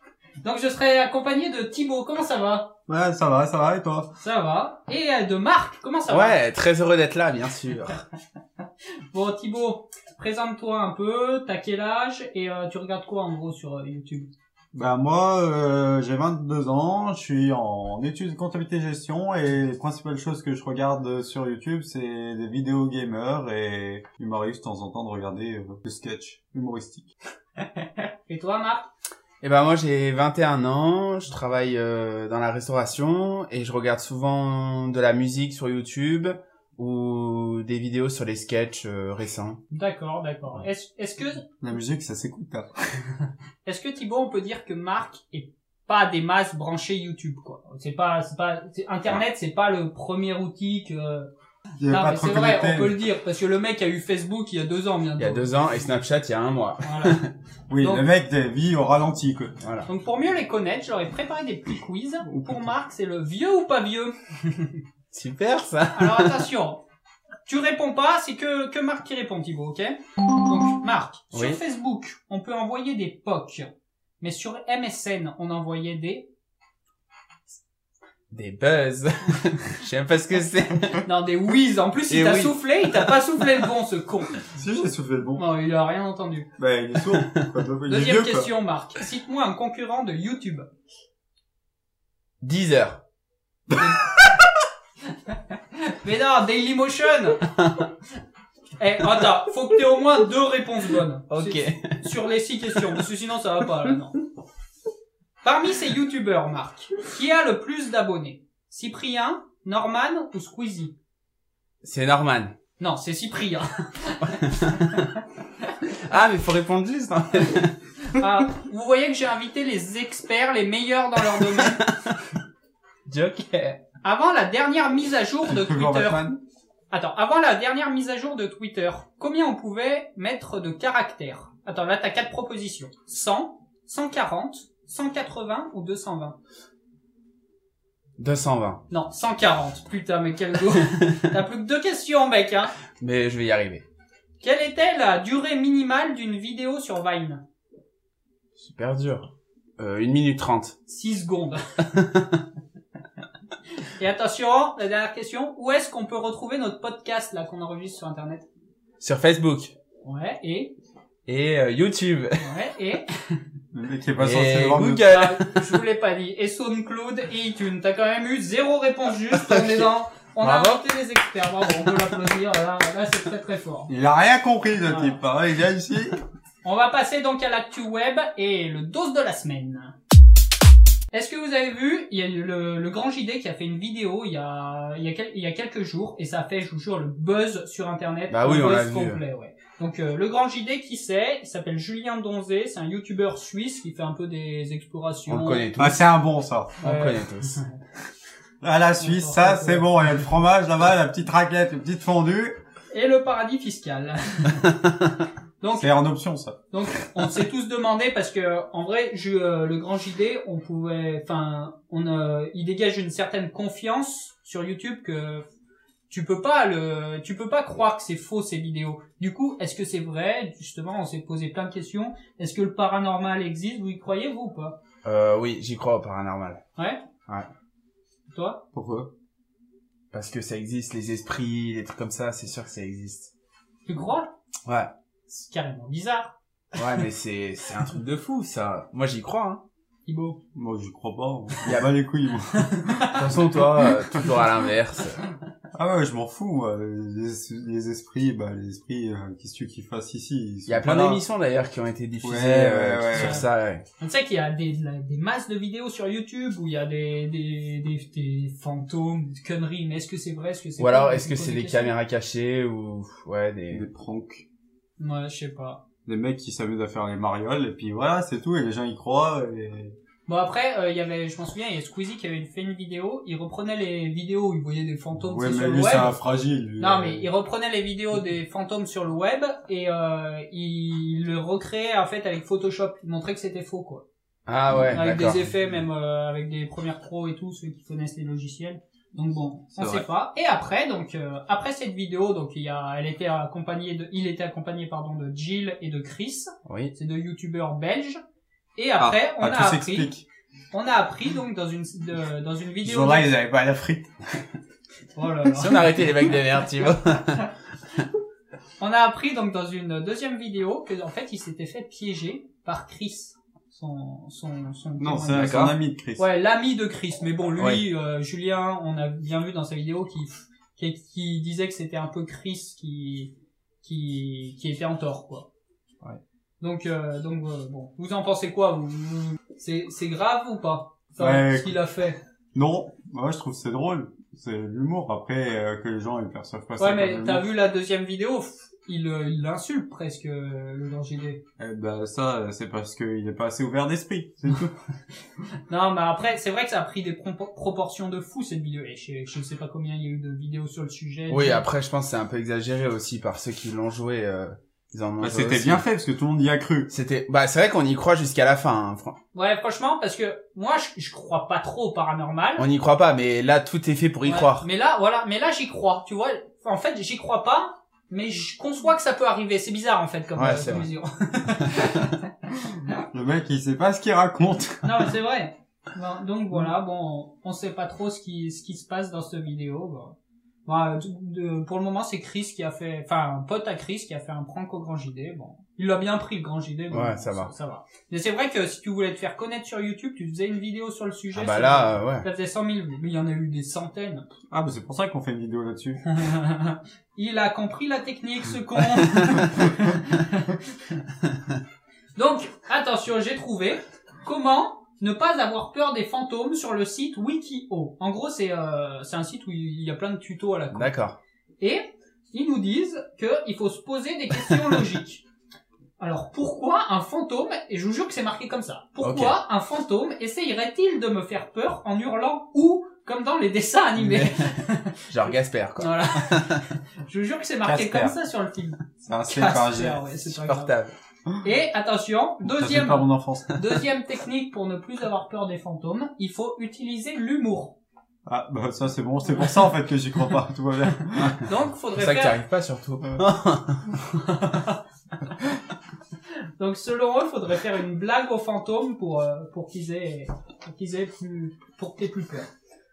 Donc, je serai accompagné de Thibaut. Comment ça va Ouais, ça va, ça va, et toi Ça va. Et euh, de Marc, comment ça va Ouais, très heureux d'être là, bien sûr. Bon Thibaut, présente-toi un peu, t'as quel âge et euh, tu regardes quoi en gros sur euh, YouTube bah moi, euh, j'ai 22 ans, je suis en études de comptabilité et gestion et les principales choses que je regarde sur YouTube, c'est des vidéos gamers et il m'arrive de temps en temps de regarder euh, des sketchs humoristiques. Et toi Marc Eh ben moi j'ai 21 ans, je travaille euh, dans la restauration et je regarde souvent de la musique sur YouTube ou des vidéos sur les sketchs euh, récents. D'accord, d'accord. Est-ce est-ce que La musique, ça s'écoute. hein. est-ce que Thibaut, on peut dire que Marc est pas des masses branchées YouTube quoi C'est pas c'est pas c'est- internet, c'est pas le premier outil que Il y a Non, pas mais trop c'est vrai, connecté. on peut le dire parce que le mec a eu Facebook il y a deux ans bientôt. Il y a deux ans et Snapchat il y a un mois. Voilà. Oui, Donc- le mec des vies au ralenti, quoi. Voilà. Donc pour mieux les connaître, j'aurais préparé des petits quiz. Pour Marc, c'est le vieux ou pas vieux Super ça. Alors attention, tu réponds pas, c'est que, que Marc qui répond, Thibaut, ok Donc Marc, sur Oui. Facebook, on peut envoyer des POC, mais sur MSN, on envoyait des... Des buzz. Je sais même pas ce que c'est. Hein? Non, des whiz, en plus il Des t'a whiz. soufflé, il t'a pas soufflé le bon, ce con Si, j'ai soufflé le bon. Non, il a rien entendu. Bah, il est sourd. quoi. Il est Deuxième vieux, quoi. question, Marc, cite-moi un concurrent de YouTube. 10 heures. Mais non, Dailymotion Eh, attends, faut que t'aies au moins deux réponses bonnes. Ok. Sur- Sur les six questions, parce que sinon ça va pas, là, non. Parmi ces youtubeurs, Marc, qui a le plus d'abonnés Cyprien, Norman ou Squeezie C'est Norman. Non, c'est Cyprien. Ah mais faut répondre juste. hein. Ah, vous voyez que j'ai invité les experts, les meilleurs dans leur domaine. Joker. Avant la dernière mise à jour de Toujours Twitter. Batman. Attends, avant la dernière mise à jour de Twitter, combien on pouvait mettre de caractères Attends, là t'as quatre propositions. 100, 140, 180 ou 220 220. Non, 140. Putain, mais quel go T'as plus que deux questions, mec, hein Mais je vais y arriver. Quelle était la durée minimale d'une vidéo sur Vine Super dur. Euh, 1 minute 30. 6 secondes. Et attention, la dernière question, où est-ce qu'on peut retrouver notre podcast là qu'on enregistre sur internet Sur Facebook Ouais, et et euh, YouTube. Ouais, et Le mec qui est pas Et censé voir le- Google. Ah, je vous l'ai pas dit. Et SoundCloud et iTunes. T'as quand même eu zéro réponse juste. On est dans, on a Bravo. inventé des experts. Bravo, on peut l'applaudir. Là, là c'est très très fort. Il a rien compris, le Voilà. type. Hein. Il vient ici. On va passer donc à l'actu web et le dose de la semaine. Est-ce que vous avez vu, il y a eu le, le grand JD qui a fait une vidéo il y a, il y a, quel- il y a quelques jours et ça a fait, je vous jure, le buzz sur internet. Bah Le oui, on buzz l'a vu. complet, ouais. Donc euh, le grand JD qui c'est, il s'appelle Julien Donzé, c'est un youtubeur suisse qui fait un peu des explorations. On le connaît tous. Ah, c'est un bon, ça. On Ouais. le connaît tous. À la Suisse, ça, c'est bon. Il y a le fromage là-bas, la petite raclette, une petite fondue. et le paradis fiscal. donc, C'est en option, ça. donc, on s'est tous demandé parce que, en vrai, je, euh, le grand JD, on pouvait, enfin, on, euh, il dégage une certaine confiance sur YouTube que tu peux pas le, tu peux pas croire que c'est faux ces vidéos. Du coup, est-ce que c'est vrai Justement, on s'est posé plein de questions. Est-ce que le paranormal existe Vous y croyez vous ou pas Euh, oui, j'y crois au paranormal. Toi Pourquoi Parce que ça existe, les esprits, les trucs comme ça, c'est sûr que ça existe. Tu crois Ouais. C'est carrément bizarre. Ouais, mais c'est, c'est un truc de fou, ça. Moi, j'y crois, hein. Thibaut. Moi, j'y crois pas. hein. Y Il a- a pas les couilles, moi. De toute façon, toi, euh, toujours à l'inverse. Ah ouais, je m'en fous. moi. Les, les esprits, bah, les esprits, euh, qu'est-ce que tu veux qu'ils fassent ici Ils Il y a sont pas plein là. d'émissions, d'ailleurs, qui ont été diffusées Ouais, euh, ouais, ouais, sur ouais. ça, ouais. On sait qu'il y a des, la- des masses de vidéos sur YouTube où il y a des, des, des, des fantômes, des conneries, mais est-ce que c'est vrai, est-ce que c'est Ou alors, faux est-ce que c'est des questions. caméras cachées ou, ouais, des... Des pranks. Ouais, je sais pas. Des mecs qui s'amusent à faire les marioles, et puis voilà, c'est tout, et les gens y croient, et... Bon après, euh, il y avait, je m'en souviens, il y a Squeezie qui avait fait une vidéo. Il reprenait les vidéos où il voyait des fantômes Ouais, tu sais, mais sur le lui, web. c'est un fragile. lui. Ah, Non mais il reprenait les vidéos des fantômes sur le web et euh, il le recréait en fait avec Photoshop. Il montrait que c'était faux quoi. Ah ouais, avec d'accord. des effets même euh, avec des premières pros et tout ceux qui connaissent les logiciels donc bon C'est on sait vrai. pas et après donc euh, après cette vidéo donc il y a elle était accompagnée de il était accompagné pardon de Jill et de Chris Oui. c'est deux youtubeurs belges et après on Ah, a tout appris s'explique. on a appris donc dans une de- dans une Ce vidéo jour-là, ils avaient pas la frite. Oh là là. Si on arrêtait les mecs des verts, tu vois. on a appris donc dans une deuxième vidéo que en fait il s'était fait piéger par Chris son son son Non, témoin. c'est son D'accord. ami de Chris. Ouais, l'ami de Chris. Mais bon, lui, Ouais. euh, Julien, on a bien vu dans sa vidéo qui qui, qui disait que c'était un peu Chris qui qui qui était en tort, quoi. Ouais. Donc euh, donc euh, bon, vous en pensez quoi vous, vous- C'est c'est grave ou pas Enfin, Ouais, Ce qu'il a fait. Non, moi je trouve que c'est drôle. C'est de l'humour. Après, euh, que les gens ils perçoivent pas ouais, ça. mais comme t'as l'humour. vu la deuxième vidéo pff, Il euh, il l'insulte presque euh, le danger des. Eh ben, ça, euh, c'est parce qu'il est pas assez ouvert d'esprit. C'est tout. Non, mais après, c'est vrai que ça a pris des propo- proportions de fou cette vidéo. Et je, je sais pas combien il y a eu de vidéos sur le sujet. Oui, après, je pense que c'est un peu exagéré aussi par ceux qui l'ont joué. euh, ils en ont Bah, joué C'était aussi. bien fait parce que tout le monde y a cru. C'était, bah, c'est vrai qu'on y croit jusqu'à la fin. hein, fran- Ouais, franchement, parce que moi, je, je crois pas trop au paranormal. On n'y croit pas, mais là, tout est fait pour y Ouais, croire. Mais là, voilà, mais là, j'y crois. Tu vois, en fait, j'y crois pas, mais je conçois que ça peut arriver. C'est bizarre, en fait, comme Ouais, euh, c'est vrai. vision. Le mec, il sait pas ce qu'il raconte. non, mais c'est vrai. Bon, donc voilà, bon, on sait pas trop ce qui, ce qui se passe dans cette vidéo. Bon. Bon, euh, tout- de- pour le moment, c'est Chris qui a fait, enfin, un pote à Chris qui a fait un prank au Grand JD. Bon, il l'a bien pris le Grand JD. donc Ouais, ça va. Ça va. Mais c'est vrai que si tu voulais te faire connaître sur YouTube, tu faisais une vidéo sur le sujet. Ah bah ça- là, euh, ouais. ça faisait 100 000 vues. Mais il y en a eu des centaines. Ah, bah c'est pour ça qu'on fait une vidéo là-dessus. Il a compris la technique, ce con. Donc, attention, j'ai trouvé comment ne pas avoir peur des fantômes sur le site Wikio. En gros, c'est euh, c'est un site où il y a plein de tutos à la con. D'accord. Et ils nous disent que il faut se poser des questions logiques. Alors pourquoi un fantôme, et je vous jure que c'est marqué comme ça, pourquoi un fantôme essayerait-il de me faire peur en hurlant ou comme dans les dessins Ah, animés Genre Gasper, quoi. voilà. je vous jure que c'est marqué Casper. comme ça sur le film. C'est un C par G. Casper, ouais, c'est pas grave. Ah, Portable. Et attention, Ça fait pas deuxième, mon enfance. deuxième technique pour ne plus avoir peur des fantômes, il faut utiliser l'humour. Ah, bah ça c'est bon. C'est pour ça en fait que j'y crois pas. Tout va bien. Donc, C'est faudrait ça que t'y faire, arrives pas, surtout. donc selon eux, faudrait faire une blague aux fantômes pour, euh, pour qu'ils aient, pour qu'ils aient plus, pour que t'aies plus peur.